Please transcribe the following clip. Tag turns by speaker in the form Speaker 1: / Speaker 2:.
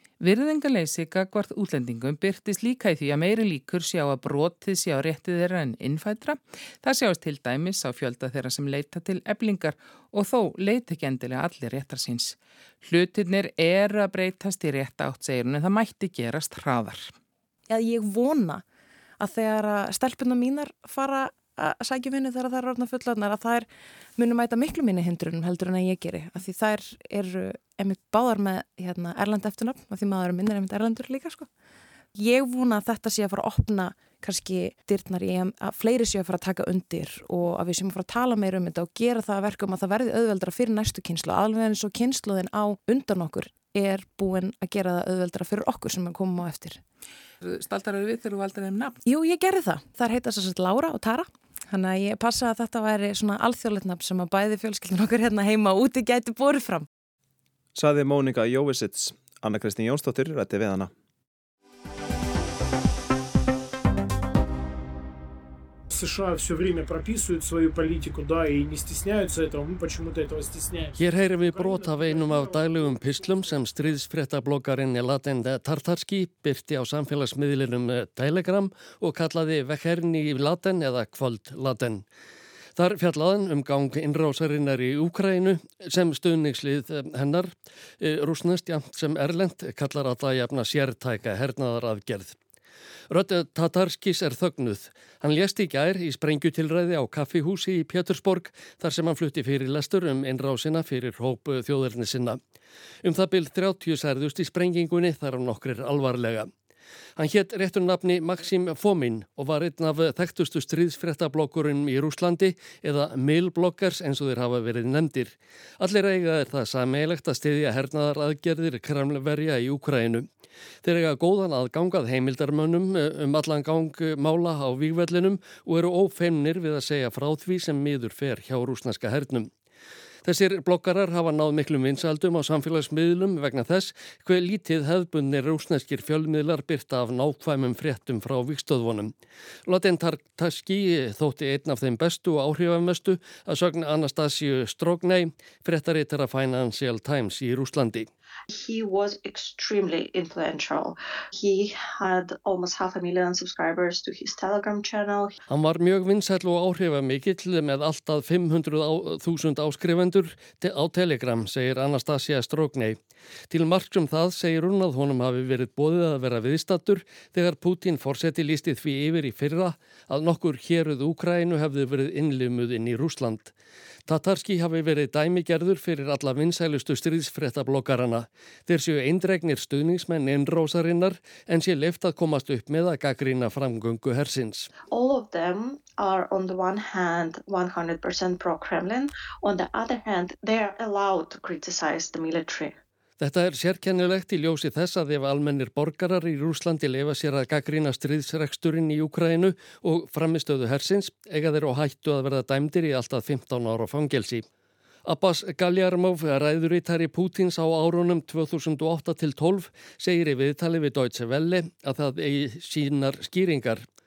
Speaker 1: Virðingaleysi gagvart útlendingum byrtist líka í því að meiri líkur sjá að brotið sjá réttið þeirra en innfætra. Það sjáast til dæmis á fjölda þeirra sem leita til eblingar og þó leita ekki endilega allir réttar síns. Hlutinir er að breytast í rétt átt segirun en það mætti gerast hraðar.
Speaker 2: Já, ég vona að þegar stelpunum mínar fara að sækja vinnu þegar það er orðna fullorðnar að er munum mæta miklu minni hindrunum heldur en að ég geri að því þær eru einmitt báðar með hérna, erland eftirnafn að því maður er minnir einmitt erlandur líka sko. Ég vona að þetta sé að fara að opna kannski dyrtnar í að fleiri sé að fara að taka undir og að við séum að fara að tala meira um þetta og gera það að verka um að það verði auðveldra fyrir næstu kynslu alveg eins og kynsluðin á undan okkur er búin að gera það auðveldra fyrir okkur sem er komum á eftir.
Speaker 1: Staltar eru við þegar þú valdur þeim nafn?
Speaker 2: Jú, ég gerði það. Það heita svo svolítið Laura og Tara. Þannig að ég passa að þetta væri svona alþjóðleitt nafn sem að bæði fjölskyldun okkur hérna heima úti gæti búið fram.
Speaker 3: Saði Mónika Jóvisits. Anna Kristín Jónsdóttir rætti við hana.
Speaker 4: США все время прописывают свою политику, да, и не стесняются этого, мы почему-то этого стесняемся.
Speaker 5: Hér heyrum við brot af einum af daglegum pislum sem stríðsfréttablokkarinn Latin Tartarski byrti á samfélagsmiðlirum eh, Telegram og kallaði Vekkerni Latin eða Kvöld Latin. Þar fjallaðan um gang innrásarinnar í Úkrænu sem stuðningslið eh, hennar eh, rúsnest, já, sem Erlend kallar að það jafna sértæka hernaðar aðgerð. Rödd Tatarskis er þögnuð. Hann lést í gær í sprengjutilræði á kaffihúsi í Pétursborg þar sem hann flutti fyrir lestur um innrásina fyrir hópu þjóðurni sinna. Um það byrð 30 særðust í sprengingunni þar á nokkrir alvarlega. Hann hétt réttur nafni Maxim Fomin og var einn af þekktustu stríðsfréttablokkurinn í Rúslandi eða Milblokkers eins og þeir hafa verið nefndir. Allir eiga er það sameilegt að stiðja hernaðar aðgerðir kremlverja í Úkrænu. Þeir eiga góðan að gangað heimildarmönnum eh, um allan gang mála á výgvellinum og eru ófeimnir við að segja frá því sem miður fer hjá rúsneska hernum. Þessir bloggarar hafa náð miklum vinsaldum á samfélagsmiðlum vegna þess hver lítið hefðbundni rúsneskir fjölmiðlar byrta af nákvæmum fréttum frá vikstöðvonum. Latin Tartaski þótti einn af þeim bestu og áhrifamestu að sögna Anastasíu Strognei, fréttaritara Financial Times í Rúslandi.
Speaker 6: He was extremely influential. He had almost half a million subscribers to his Telegram channel.
Speaker 5: Hann var mjög vinsæll og áhrifamikill með alltaf 500.000 áskrifendur á Telegram, segir Anastasia Strognei. Til margsum það segir hún að honum hafi verið bóðið að vera viðstattur þegar Putin fórseti lístið því yfir í fyrra að nokkur héruð Úkrænu hefði verið innlimuð inn í Rúsland. Tatarski hafi verið dæmigerður fyrir alla vinsælustu stríðsfréttablokkarana. Þeir séu eindregnir stuðningsmenn innrósarinnar en sé leift að komast upp með að gaggrína framgöngu hersins.
Speaker 6: All of them are on the one hand 100% pro-Kremlin, on the other hand they are allowed to criticize the military.
Speaker 5: Þetta er sérkennilegt í ljósi þess að ef almennir borgarar í Rúslandi lefa sér að gaggrína stríðsreksturinn í Ukrænu og framistöðu hersins eiga þeir á hættu að verða dæmdir í alltaf 15 ára fangelsi. Abbas Galjarmov, ræðurítari Pútins á árunum 2008 til 12, segir í viðtali við Deutsche Welle að það eigi sínar skýringar.